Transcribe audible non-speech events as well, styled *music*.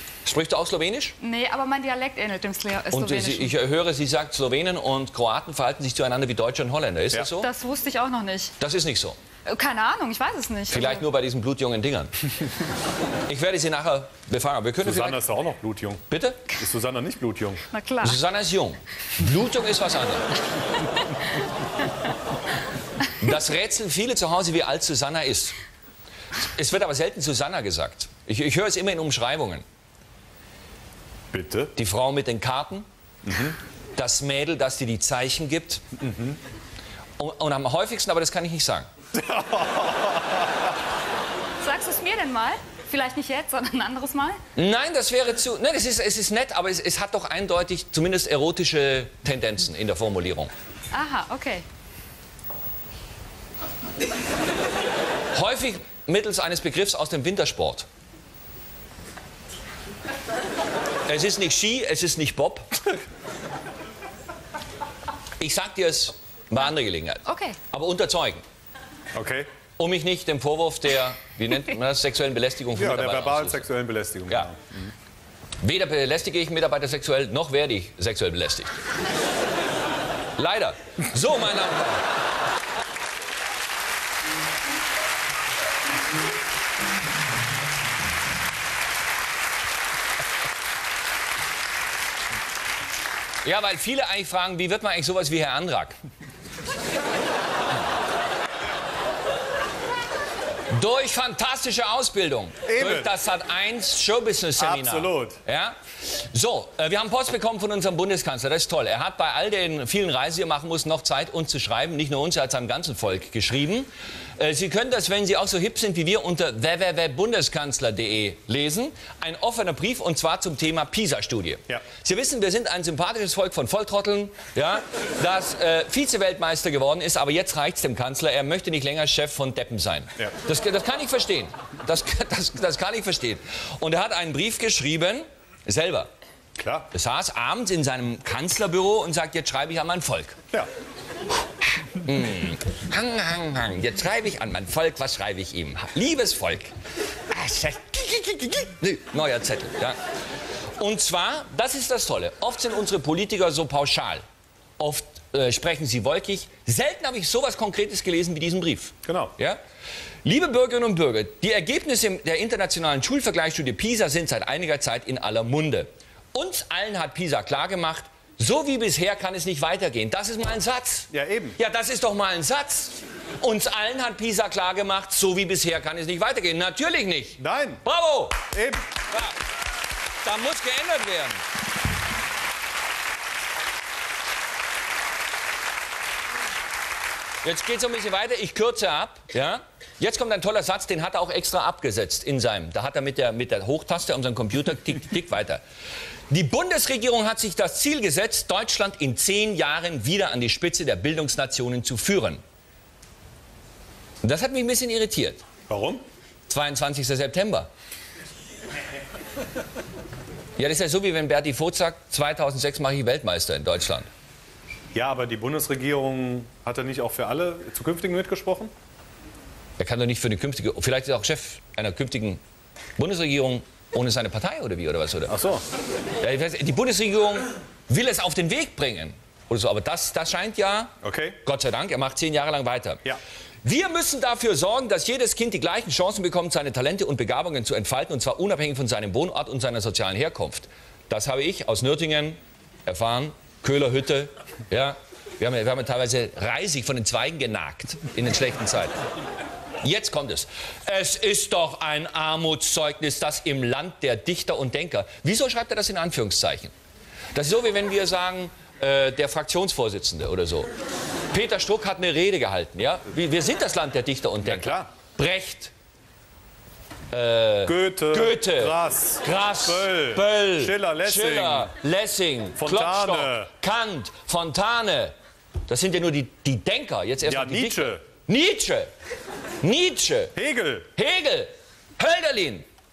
Sprichst du auch Slowenisch? Nee, aber mein Dialekt ähnelt dem Slo äh, Und Slowenischen. sie, ich höre, sie sagt, Slowenen und Kroaten verhalten sich zueinander wie Deutsche und Holländer. Ist Ja. das so? das wusste ich auch noch nicht. Das ist nicht so. Äh, Keine Ahnung, ich weiß es nicht. Vielleicht Also, nur bei diesen blutjungen Dingern. *laughs* Ich werde sie nachher befangen. Wir können Susanna ist auch noch blutjung. Bitte? Ist Susanna nicht blutjung? Na klar. Susanna ist jung. Blutjung ist was anderes. *laughs* Das rätseln viele zu Hause, wie alt Susanna ist. Es wird aber selten Susanna gesagt. Ich, ich höre es immer in Umschreibungen. Bitte? Die Frau mit den Karten, das Mädel, das dir die Zeichen gibt. Und, und am häufigsten, aber das kann ich nicht sagen. *laughs* Sagst du es mir denn mal? Vielleicht nicht jetzt, sondern ein anderes Mal? Nein, das wäre zu. Nein, es ist, es ist nett, aber es, es hat doch eindeutig zumindest erotische Tendenzen in der Formulierung. Aha, okay. Häufig mittels eines Begriffs aus dem Wintersport. Es ist nicht Ski, es ist nicht Bob. Ich sag dir es bei anderer Gelegenheit. Okay. Aber unter Zeugen. Okay. Um mich nicht dem Vorwurf der, wie nennt man das, sexuellen Belästigung von Ja, der Mitarbeitern verbalen auszusetzen. sexuellen Belästigung. Ja. Weder belästige ich Mitarbeiter sexuell, noch werde ich sexuell belästigt. Leider. So, meine Damen und Herren. Ja, weil viele eigentlich fragen, wie wird man eigentlich sowas wie Herr Andrak? Durch fantastische Ausbildung. Eben. Durch das hat 1 Showbusiness-Seminar. Absolut. Ja? So, äh, wir haben Post bekommen von unserem Bundeskanzler. Das ist toll. Er hat bei all den vielen Reisen, die er machen muss, noch Zeit, uns zu schreiben. Nicht nur uns, er hat seinem ganzen Volk geschrieben. Äh, Sie können das, wenn Sie auch so hip sind wie wir, unter www.bundeskanzler.de lesen. Ein offener Brief und zwar zum Thema PISA-Studie. Ja. Sie wissen, wir sind ein sympathisches Volk von Volltrotteln, ja, *laughs* das äh, Vize-Weltmeister geworden ist, aber jetzt reicht's dem Kanzler. Er möchte nicht länger Chef von Deppen sein. Ja. Das, das kann ich verstehen. Das, *laughs* das, das kann ich verstehen. Und er hat einen Brief geschrieben, selber. Klar. Er saß abends in seinem Kanzlerbüro und sagt, jetzt schreibe ich an mein Volk. Ja. Hang, hang, hang. Jetzt schreibe ich an mein Volk, was schreibe ich ihm? Liebes Volk. Ah, Neuer Zettel, ja. Und zwar, das ist das Tolle, oft sind unsere Politiker so pauschal. Oft äh, sprechen sie wolkig. Selten habe ich sowas Konkretes gelesen wie diesen Brief. Genau. Ja? Liebe Bürgerinnen und Bürger, die Ergebnisse der internationalen Schulvergleichsstudie PISA sind seit einiger Zeit in aller Munde. Uns allen hat PISA klargemacht, so wie bisher kann es nicht weitergehen. Das ist mal ein Satz. Ja, eben. Ja, das ist doch mal ein Satz. Uns allen hat PISA klargemacht, so wie bisher kann es nicht weitergehen. Natürlich nicht. Nein, Bravo! eben. Ja. Da muss geändert werden. Jetzt geht es ein bisschen weiter. Ich kürze ab. Ja? Jetzt kommt ein toller Satz, den hat er auch extra abgesetzt in seinem. Da hat er mit der, mit der Hochtaste unserem Computer tick, tick weiter. Die Bundesregierung hat sich das Ziel gesetzt, Deutschland in zehn Jahren wieder an die Spitze der Bildungsnationen zu führen. Und das hat mich ein bisschen irritiert. Warum? 22. September. Ja, das ist ja so, wie wenn Berti Vogt sagt, 2006 mache ich Weltmeister in Deutschland. Ja, aber die Bundesregierung hat er nicht auch für alle zukünftigen mitgesprochen? Er kann doch nicht für eine künftige, vielleicht ist er auch Chef einer künftigen Bundesregierung ohne seine Partei oder wie oder was oder? Ach so. Ja, weiß, die Bundesregierung will es auf den Weg bringen oder so, aber das, das scheint ja, Okay. Gott sei Dank, er macht zehn Jahre lang weiter. Ja. Wir müssen dafür sorgen, dass jedes Kind die gleichen Chancen bekommt, seine Talente und Begabungen zu entfalten, und zwar unabhängig von seinem Wohnort und seiner sozialen Herkunft. Das habe ich aus Nürtingen erfahren, Köhler Hütte. Ja. Wir haben, wir haben teilweise reisig von den Zweigen genagt in den schlechten Zeiten. Jetzt kommt es. Es ist doch ein Armutszeugnis, das im Land der Dichter und Denker. Wieso schreibt er das in Anführungszeichen? Das ist so, wie wenn wir sagen, äh, der Fraktionsvorsitzende oder so. Peter Struck hat eine Rede gehalten, ja? Wir sind das Land der Dichter und Denker. klar. Brecht, Goethe, Goethe, Grass, Grass, Böll, Böll, Schiller, Lessing. Schiller, Lessing Fontane. Kant, Fontane. Das sind ja nur die, die Denker. Jetzt erst Ja, die Nietzsche. Dichter. Nietzsche. Nietzsche. Hegel, Hegel. Hölderlin.